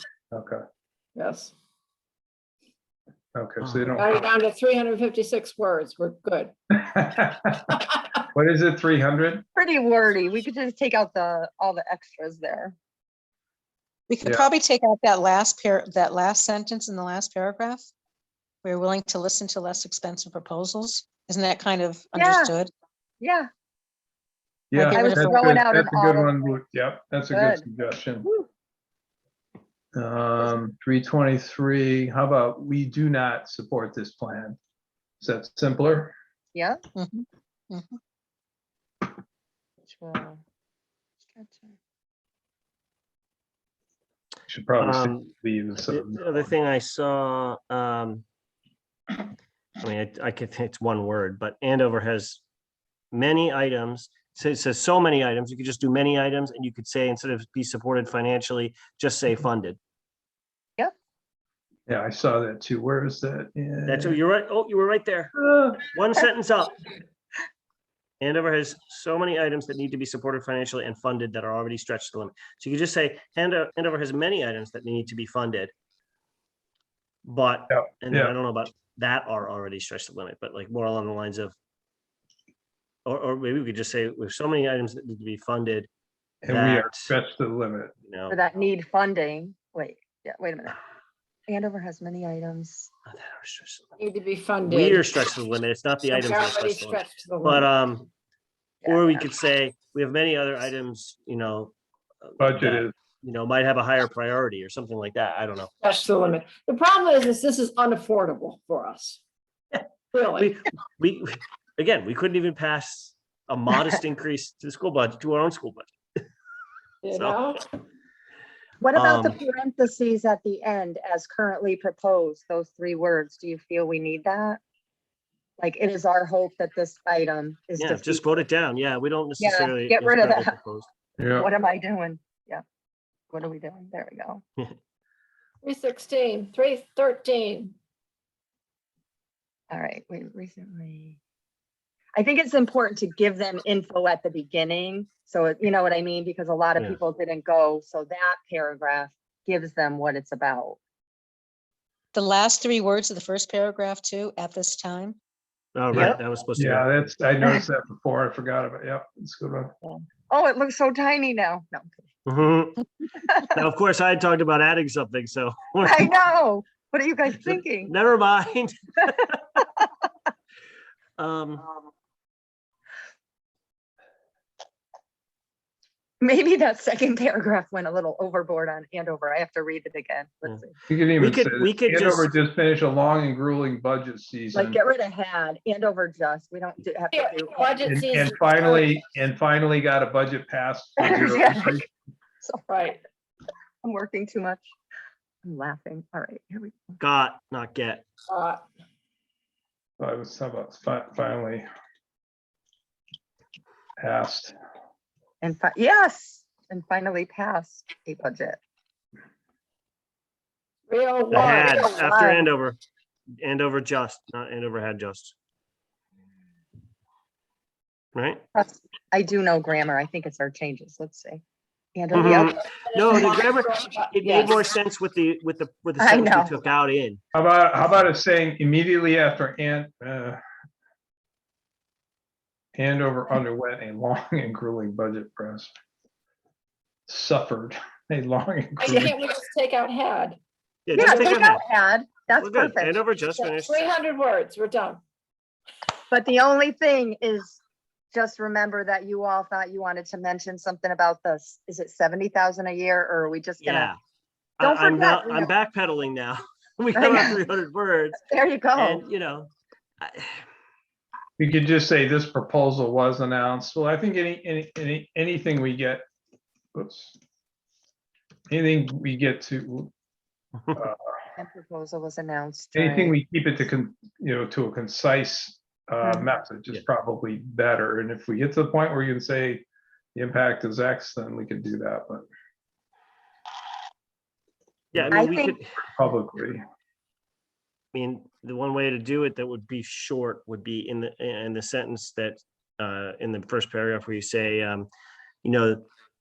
Okay, yes. okay, so they Got it don't. down to three hundred and fifty-six words. We're good. What is it, three hundred? Pretty wordy. We could just take out the, all the extras there. We could Yeah. probably take out that last pair, that last sentence in the last paragraph. We're willing to listen to less expensive proposals. Isn't that kind of Yeah. understood? Yeah, Yeah, I was that's throwing good. out an That's a good auto- one. Luke. Yep, that's a good Good. suggestion. Woo. Um, three twenty-three, how about we do not support this plan? Is that simpler? yeah. Mhm. Which will- Should probably say Um, leave. so- The the other thing I saw, um, I mean, it- I could, it's one word, but Andover has many items. So it says so many items, you could just do many items and you could say, instead of be supported financially, just say funded. Yeah, I saw that too. Where is that? That's, Yeah. you're right. Oh, you were right there. Uh, One sentence up. Andover has so many items that need to be supported financially and funded that are already stretched to the limit. So you could just say, Ando- Andover has many items that need to be funded. But, Yeah, and then I yeah. don't know about that are already stretched to the limit, but like more along the lines of. Or, or maybe we could just say, with so many items that need to be funded, And we are That- stretched to the limit. you know. Or That need funding. Wait, yeah, wait a minute. Andover has many items. not that are stretched to the Need to be limit. We are funded. stretched to the limit. It's not the items. that are Already stretched to the limit. stretched to the limit. But, um, Yeah, or we yeah. could say, we have many other items, you know. uh, Budget that- is, you know, might have a higher priority or something like that. I don't know. Stretched to the limit. The problem is, is this is unaffordable for us. Really, We, we, again, we couldn't even pass a modest increase to the school budget, to our own school budget. you so- know? What about the um, parentheses at the end as currently proposed, those three words? Do you feel we need that? Like, it is our hope that this item is Yeah, defeated. just vote it down. Yeah, we don't Yeah, necessarily. get rid of necessarily that. propose. yeah, What am I doing? Yeah. What are we doing? There we go. Three sixteen, three thirteen. All right, we recently. I think it's important to give them info at the beginning. So it- you know what I mean? Because a lot of Yeah. people didn't go. So that paragraph gives them what it's about. The last three words of the first paragraph too, at this time. Oh, Yep. right, that was supposed to. yeah, go. that's, I noticed that before. I forgot about, yep, it's a good one. Oh, it looks so tiny now. No. I'm kidding. Mhm. Now, of course, I had talked about adding something, so. I know. What are you guys thinking? Never mind. Um, Maybe that second paragraph went a little overboard on Andover. I have to read it again. Let's see. You could even say, could- we that could Andover just- just finished a long and grueling budget Like, season. get rid of had, Andover just, we don't do- have Here, to do. budget And season. and finally, and finally got a budget passed. for zero Yeah. inflation. Right, I'm working too much. I'm laughing. All right, here we go. got, not get. uh, So I was talking about fi- finally passed. And fi- yes, and finally passed a budget. real I Had, that's a after lot. Andover, Andover just, not Andover had just. Right? That's- I do know grammar. I think it's our changes. Let's see. And Mhm. yep, No, the grammar, it made more Yes. sense with the, with the, with the I sentence know. we took out in. How about, how about it saying immediately after and, uh, Andover underwent a long and grueling budget press. Suffered a long and I grueling, can't we just take out had? Yeah, yeah, just take take it out. out had. That's We're good. perfect. Andover just finished. Three hundred words, we're done. But the only thing is just remember that you all thought you wanted to mention something about this. Is it seventy thousand a year or are we just Yeah. gonna? I- Don't I'm forget, not, we I'm backpedaling now. We have know. Oh. our three hundred words There you go. and, you know. I- you could just say this proposal was announced, well, I think any, any, any, anything we get, oops. Anything we get to, And proposal was announced. Anything during- we keep it to, con you know, to a concise uh, Mhm. message is Yeah. probably better. And if we get to the point where you can say the impact is X, then we can do that, but Yeah, I I mean, we think- could, I publicly. mean, the one way to do it that would be short would be in the, in the sentence that, uh, in the first paragraph where you say, um, you know,